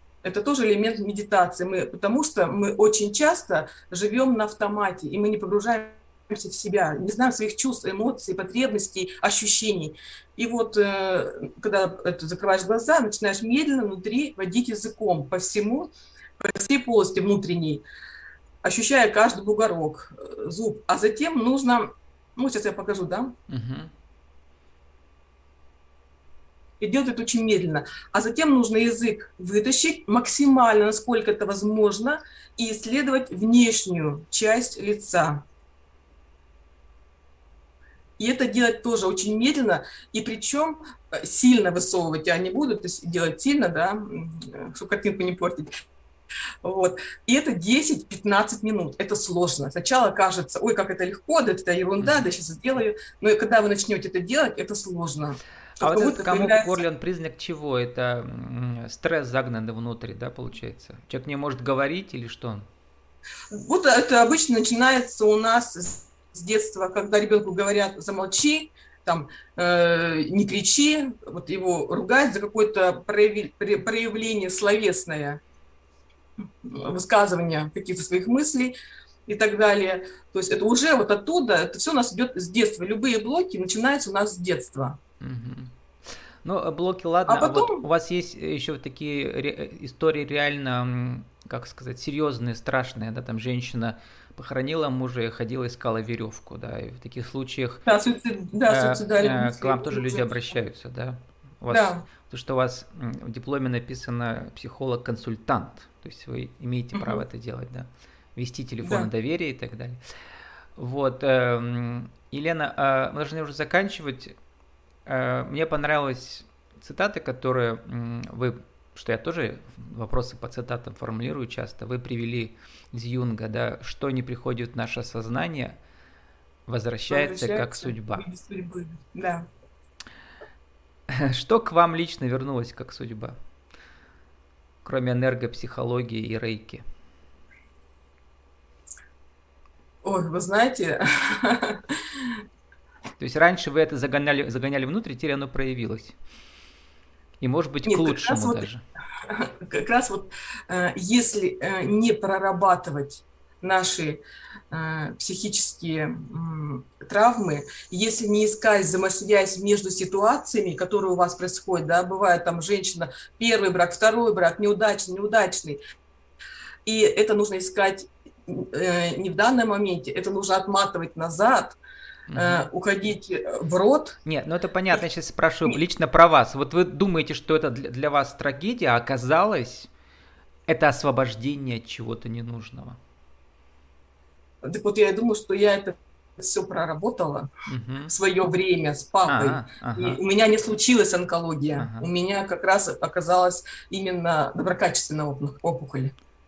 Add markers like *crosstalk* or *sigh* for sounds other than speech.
Это тоже элемент медитации, мы, потому что мы очень часто живем на автомате, и мы не погружаем погружаемся в себя, не знаем своих чувств, эмоций, потребностей, ощущений. И вот, э, когда это, закрываешь глаза, начинаешь медленно внутри водить языком по всему, по всей полости внутренней, ощущая каждый бугорок, зуб. А затем нужно, ну, сейчас я покажу, да? Угу. И делать это очень медленно. А затем нужно язык вытащить максимально, насколько это возможно, и исследовать внешнюю часть лица. И это делать тоже очень медленно, и причем сильно высовывать я не буду, то есть делать сильно, да, чтобы картинку не портить. Вот. И это 10-15 минут. Это сложно. Сначала кажется, ой, как это легко, да это ерунда, да сейчас сделаю. Но и когда вы начнете это делать, это сложно. А как вот этот комок появляется... в горле, он признак чего? Это стресс загнанный внутрь, да, получается? Человек не может говорить или что? Вот это обычно начинается у нас с детства, когда ребенку говорят замолчи, там э, не кричи, вот его ругают за какое-то проявление словесное, высказывание каких-то своих мыслей, и так далее. То есть это уже вот оттуда, это все у нас идет с детства. Любые блоки начинаются у нас с детства. Угу. Ну, блоки, ладно, а, потом... а вот у вас есть еще такие ре- э, истории реально, как сказать, серьезные, страшные, да, там женщина похоронила мужа и ходила, искала веревку, да, и в таких случаях да, суицид... да, э, суицидальные э, к вам тоже люди обращаются, да? У вас, да. То, что у вас в дипломе написано психолог-консультант, то есть вы имеете угу. право это делать, да, вести телефон да. доверия и так далее. Вот, эм, Елена, а мы должны уже заканчивать. Э, Мне понравилась цитата, которую вы, что я тоже вопросы по цитатам формулирую часто, вы привели из Юнга, да, что не приходит в наше сознание, возвращается, возвращается как судьба. Судьбы. Да. Что к вам лично вернулось как судьба, кроме энергопсихологии и рейки? Ой, вы знаете, *laughs* то есть раньше вы это загоняли, загоняли внутрь, теперь оно проявилось. И может быть Нет, к лучшему как даже. Вот, *laughs* как раз вот э, если не прорабатывать наши э, психические травмы, если не искать взаимосвязь между ситуациями, которые у вас происходят, да, бывает там женщина, первый брак, второй брак, неудачный, неудачный, и это нужно искать э, не в данном моменте, это нужно отматывать назад, угу. Uh-huh. уходить в рот. Нет, ну это понятно, я сейчас спрашиваю лично про вас. Вот вы думаете, что это для, для вас трагедия, а оказалось, это освобождение от чего-то ненужного. Так вот я думаю, что я это все проработала угу. Uh-huh. в свое время с папой. А, Ага, ага. И у меня не случилась онкология. Ага. У меня как раз оказалась именно доброкачественная опухоль.